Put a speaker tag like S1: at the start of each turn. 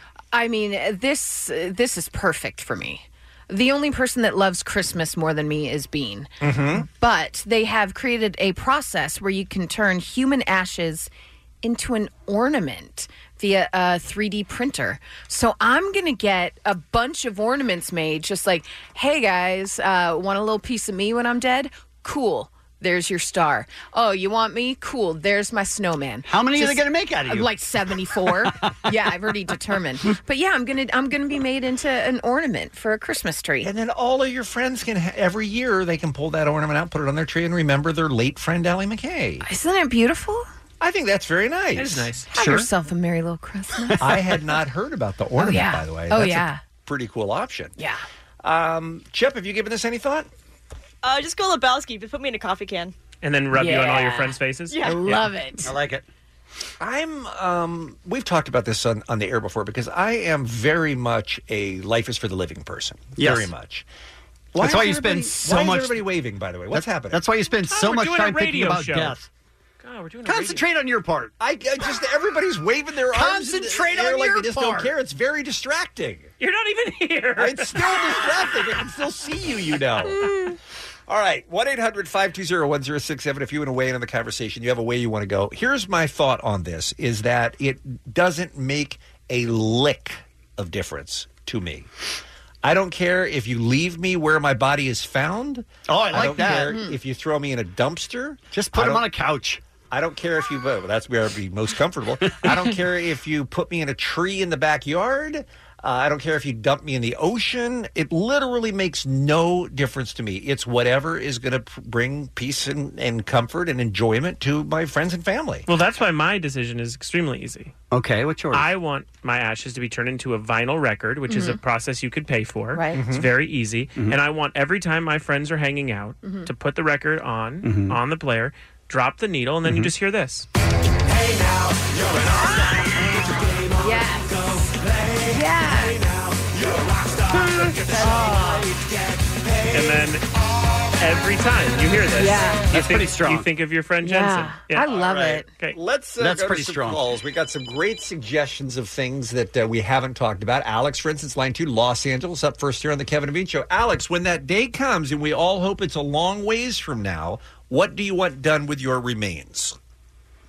S1: I mean, uh, this uh, this is perfect for me. The only person that loves Christmas more than me is Bean.
S2: Mm-hmm.
S1: But they have created a process where you can turn human ashes into an ornament via a 3D printer. So I'm going to get a bunch of ornaments made, just like, hey guys, uh, want a little piece of me when I'm dead? Cool. There's your star. Oh, you want me? Cool. There's my snowman. uh,
S3: How many are they gonna make out of you?
S1: Like 74. yeah, I've already determined. But yeah, I'm going to I'm going to be made into an ornament for a Christmas tree.
S4: And then all of your friends can ha- every year they can pull that ornament out, put it on their tree, and remember their late friend Allie McKay.
S1: Isn't it beautiful?
S4: I think that's very nice.
S1: That is nice. Have yourself a merry little Christmas.
S4: I had not heard about the ornament,
S1: yeah.
S4: by the way.
S1: Oh,
S4: That's a
S1: yeah.
S4: pretty cool option.
S1: Yeah.
S4: Um, Chip, have you given this any thought?
S5: Uh, just go Lebowski, but put me in a coffee can.
S6: And then rub you on all your
S5: Yeah.
S6: friends' faces.
S5: Yeah. I love it. I
S3: like it.
S4: I'm. Um, we've talked about this on, on the air before because I am very much a life is for the living person.
S3: Yes.
S4: Very much.
S3: That's
S4: is
S3: why you spend
S4: everybody-
S3: so
S4: why
S3: much-
S4: Is everybody waving, by the way. What's
S3: That-
S4: happening?
S3: That's why you spend so much time thinking about death.
S6: God, we're doing
S3: Concentrate on your part.
S4: I, I just everybody's waving their arms. in the
S3: Concentrate
S4: air
S3: on
S4: like
S3: your
S4: they just
S3: part.
S4: don't care. It's very distracting.
S6: You're not even here.
S4: It's still distracting. I can still see you, you know. All right, 1 800 520 1067. If you want to weigh in on the conversation, you have a way you want to go. Here's my thought on this is that it doesn't make a lick of difference to me. I don't care if you leave me where my body is found.
S3: Oh, I like
S4: don't
S3: that.
S4: care
S3: Mm.
S4: if you throw me in a dumpster.
S3: Just put
S4: I
S3: him
S4: don't-
S3: on a couch.
S4: I don't care if you, well, that's where I'd be most comfortable. I don't care if you put me in a tree in the backyard. Uh, I don't care if you dump me in the ocean. It literally makes no difference to me. It's whatever is going to p- bring peace and, and comfort and enjoyment to my friends and family.
S6: Well, that's why my decision is extremely easy.
S3: Okay, what's yours?
S6: I want my ashes to be turned into a vinyl record, which is a
S3: Mhm.
S6: process you could pay for.
S3: Right.
S6: It's
S3: Mhm.
S6: very easy. And I want every time my friends are hanging out
S5: Mhm.
S6: to put the record on
S3: Mhm.
S6: on the player, drop the needle, and then
S3: Mm-hmm.
S6: you just hear this.
S1: Yes.
S6: And then every time you hear this,
S1: Yeah.
S6: you
S3: That's
S6: think,
S3: pretty strong.
S6: You think of your friend
S1: Yeah.
S6: Jensen.
S1: I love
S4: All right.
S1: it.
S6: Okay.
S4: Let's uh,
S3: That's
S4: go to
S3: pretty
S4: some
S3: strong.
S4: Calls. We got some great suggestions of things that uh, we haven't talked about. Alex, for instance, line two, Los Angeles, up first here on the Kevin and Bean Show. Alex, when that day comes, and we all hope it's a long ways from now, what do you want done with your remains?